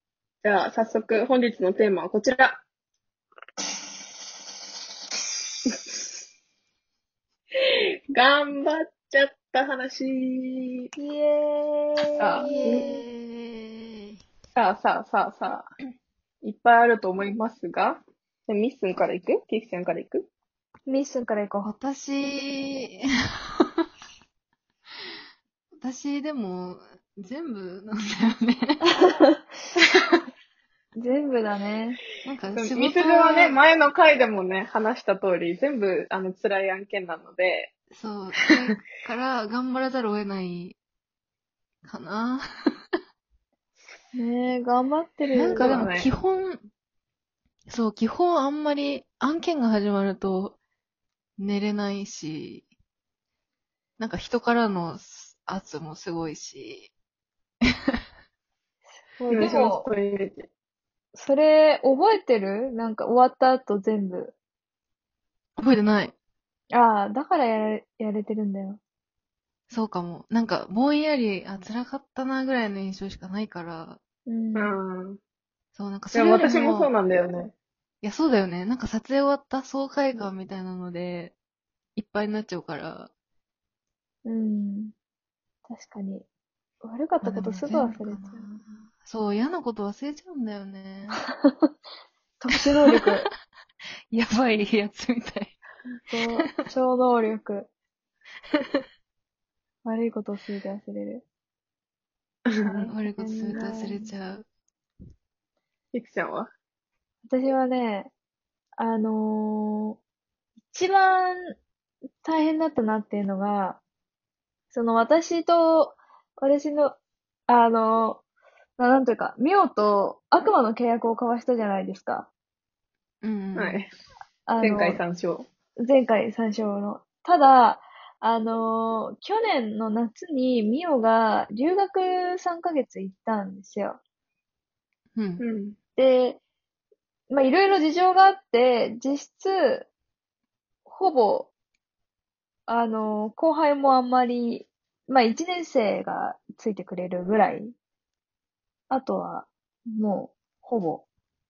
じゃあ、早速本日のテーマはこちら。 頑張っちゃった話。イエあーイイ。エーイ。さあさあさあさあ、いっぱいあると思いますが、じゃあミッスンから行くキキちゃんから行くミッスンから行こ私、私でも全部なんだよね。う。 全部だね。なんか仕事ミスズはね、前の回でもね、話した通り、全部、あの、辛い案件なので、そう、だから頑張らざるを得ないかな。ねえ、頑張ってるよ。なんかでそうもだね基本、そう、基本あんまり案件が始まると寝れないし、なんか人からの圧もすごいし、もうででもも、、それ、覚えてるなんか終わった後全部。覚えてない。ああ、だからやれ、やれてるんだよ。そうかも。なんか、ぼんやり、あ、辛かったな、ぐらいの印象しかないから、うん。うん。そう、なんかそでもれよりも、私もそういなんだよね。や、そうだよね。なんか撮影終わった爽快感みたいなので、いっぱいになっちゃうから、うん。確かに。悪かったことすぐ忘れちまあでゃうも全部かな。そう、嫌なこと忘れちゃうんだよね。 特殊能 力やばいやつみたい。と超能力。悪いことをすぐて忘れる。悪いことすると忘れちゃう。ゆきちゃんは私はね、あのー一番大変だったなっていうのが、その私と、私の、あのーななんというか、ミオと悪魔の契約を交わしたじゃないですか。うん。はい。。あの前回参照。前回参照の。ただ、あのー去年の夏にミオが留学3ヶ月行ったんですよ。うん。うん。で、まあ、いろいろ事情があって、実質、ほぼ、あの、後輩もあんまり、まあ、1年生がついてくれるぐらい、あとは、もう、ほぼ、